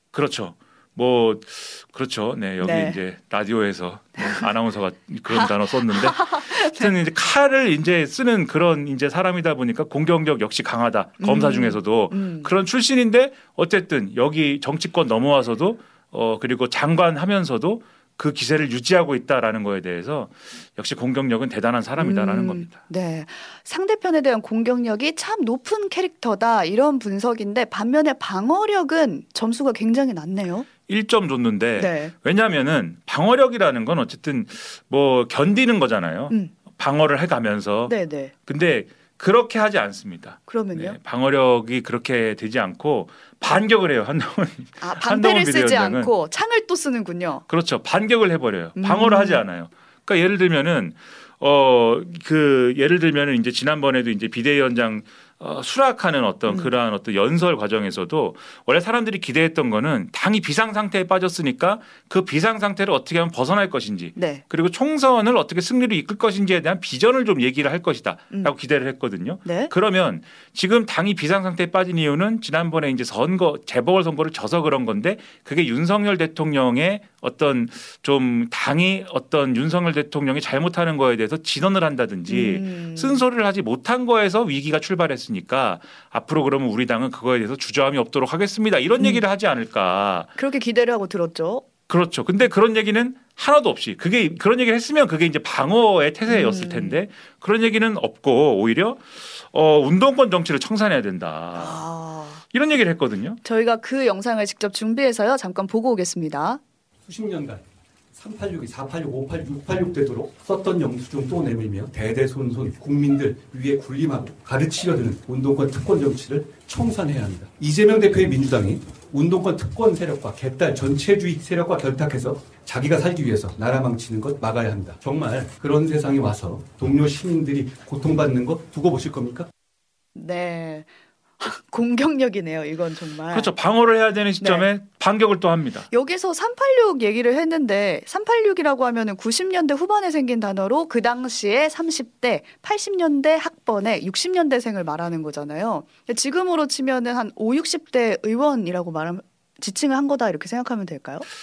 그렇죠. 뭐 그렇죠. 네 여기 네. 이제 라디오에서 뭐 아나운서가 그런 단어 썼는데 하여튼 이제 칼을 이제 쓰는 그런 이제 사람이다 보니까 공격력 역시 강하다. 검사 음. 중에서도 음. 그런 출신인데 어쨌든 여기 정치권 넘어와서도 어 그리고 장관 하면서도 그 기세를 유지하고 있다라는 거에 대해서 역시 공격력은 대단한 사람이다라는 음, 겁니다. 네. 상대편에 대한 공격력이 참 높은 캐릭터다 이런 분석인데 반면에 방어력은 점수가 굉장히 낮네요. 1점 줬는데 네. 왜냐하면은 방어력이라는 건 어쨌든 뭐 견디는 거잖아요. 음. 방어를 해 가면서. 네, 네. 근데 그렇게 하지 않습니다. 그러면요. 네, 방어력이 그렇게 되지 않고 반격을 해요. 한동훈. 아, 방패를 쓰지 않고 창을 또 쓰는군요. 그렇죠. 반격을 해버려요. 음. 방어를 하지 않아요. 그러니까 예를 들면은 어그 예를 들면은 이제 지난번에도 이제 비대위원장 어, 수락하는 어떤 음. 그러한 어떤 연설 과정에서도 원래 사람들이 기대했던 거는 당이 비상 상태에 빠졌으니까 그 비상 상태를 어떻게 하면 벗어날 것인지 네. 그리고 총선을 어떻게 승리로 이끌 것인지에 대한 비전을 좀 얘기를 할 것이다라고 음. 기대를 했거든요. 네. 그러면 지금 당이 비상 상태에 빠진 이유는 지난번에 이제 선거 재보궐 선거를 져서 그런 건데 그게 윤석열 대통령의 어떤 좀 당이 어떤 윤석열 대통령이 잘못하는 거에 대해서 진언을 한다든지 음. 쓴소리를 하지 못한 거에서 위기가 출발했으니까 앞으로 그러면 우리 당은 그거에 대해서 주저함이 없도록 하겠습니다. 이런 음. 얘기를 하지 않을까. 그렇게 기대를 하고 들었죠. 그렇죠. 근데 그런 얘기는 하나도 없이 그게 그런 얘기를 했으면 그게 이제 방어의 태세였을 음. 텐데 그런 얘기는 없고 오히려 어 운동권 정치를 청산해야 된다. 아, 이런 얘기를 했거든요. 저희가 그 영상을 직접 준비해서요. 잠깐 보고 오겠습니다. 수십 년간 386이 486, 586, 686 되도록 썼던 영수증 또 내밀며 대대손손 국민들 위에 군림하고 가르치려 드는 운동권 특권 정치를 청산해야 합니다. 이재명 대표의 민주당이 운동권 특권 세력과 개딸 전체주의 세력과 결탁해서 자기가 살기 위해서 나라 망치는 것 막아야 합니다. 정말 그런 세상에 와서 동료 시민들이 고통받는 거 두고 보실 겁니까? 네. 공격력이네요. 이건 정말. 그렇죠. 방어를 해야 되는 시점에 반격을 또 합니다. 여기서 386 얘기를 했는데 386이라고 하면은 90년대 후반에 생긴 단어로 그 당시에 30대, 80년대 학번에 60년대생을 말하는 거잖아요. 지금으로 치면은 한 5, 60대 의원이라고 말하면 지칭을 한 거다 이렇게 생각하면 될까요?